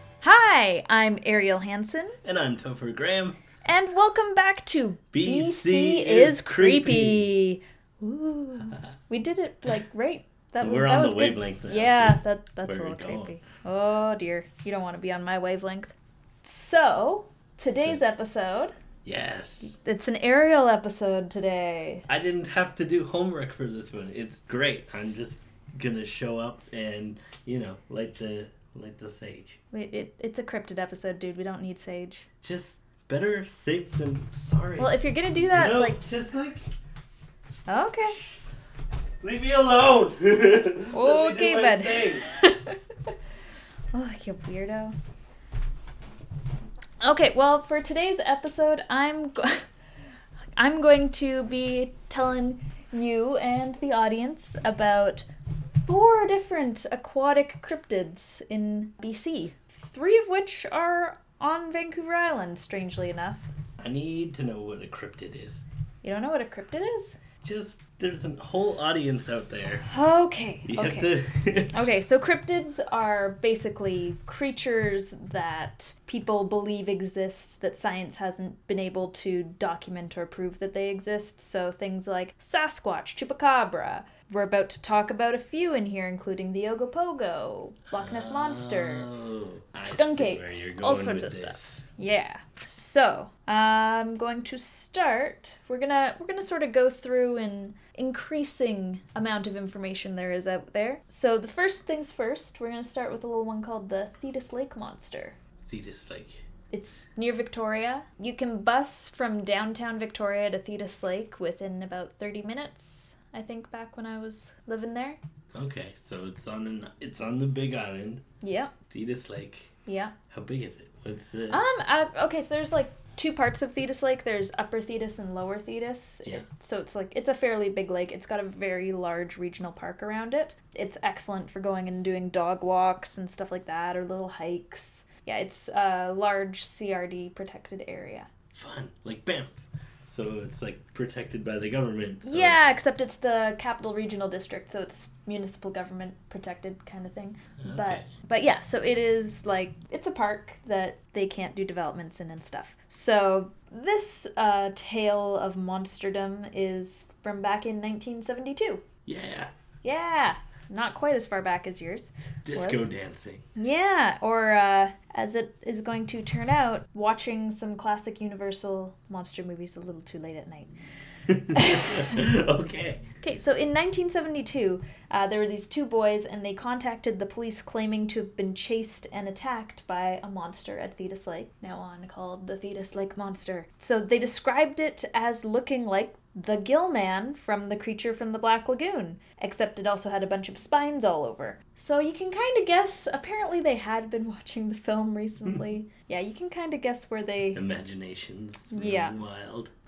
Hi, I'm Ariel Hansen, And I'm Topher Graham. and welcome back to BC BC is is creepy. Ooh, we did it like right. That was We're that on the was good. wavelength now. Yeah, that that's a We're little going. creepy. Oh dear, you don't want to be on my wavelength. So today's episode, Yes. it's an Ariel episode today. I didn't have to do homework for this one. It's great. I'm just gonna show up and, you know, light the light the sage. Wait, it, it's a cryptid episode, dude. We don't need sage. Just better safe than sorry. Well, if you're gonna do that, no, like just like okay, leave me alone. Let me do okay, my bud. thing. oh, you weirdo. Okay, well, for today's episode, I'm go- I'm going to be telling you and the audience about four different aquatic cryptids in BC. Three of which are on Vancouver Island, strangely enough. I need to know what a cryptid is. You don't know what a cryptid is? Just there's a whole audience out there. Okay. You okay. have to Okay, so cryptids are basically creatures that people believe exist that science hasn't been able to document or prove that they exist. So things like Sasquatch, Chupacabra. We're about to talk about a few in here, including the Ogopogo, Loch Ness Monster. Oh, I skunk see ape, where you're all going sorts with of this. Yeah. So I'm going to start. We're gonna we're gonna sort of go through an increasing amount of information there is out there. So the first things first, we're gonna start with a little one called the Thetis Lake Monster. See this like It's near Victoria. You can bus from downtown Victoria to Thetis Lake within about 30 minutes. I think back when I was living there. okay, so it's on an it's on the Big Island, Yeah, Thetis Lake. yeah. How big is it? What's the Um. Uh, okay. So there's like two parts of Thetis Lake. There's Upper Thetis and Lower Thetis. Yeah. It- so it's like it's a fairly big lake. It's got a very large regional park around it. It's excellent for going and doing dog walks and stuff like that, or little hikes. Yeah, it's a large CRD protected area. fun like Banff? So it's like protected by the government. so- Yeah, except it's the capital regional district, so it's municipal government protected kind of thing. But Okay. but yeah, so it is like it's a park that they can't do developments in and stuff. So this uh, tale of monsterdom is from back in 1972. yeah, Yeah, not quite as far back as yours. disco Was. dancing. Yeah, or uh, as it is going to turn out, watching some classic Universal monster movies a little too late at night. okay. Okay, so in 1972, uh, there were these two boys, and they contacted the police claiming to have been chased and attacked by a monster at Thetis Lake, now on called the Thetis Lake Monster. So they described it as looking like the Gill Man from the creature from the Black Lagoon, except it also had a bunch of spines all over. So you can kind of guess, apparently they had been watching the film recently. yeah, you can kind of guess where they. Imaginations. Yeah. Yeah. Wild.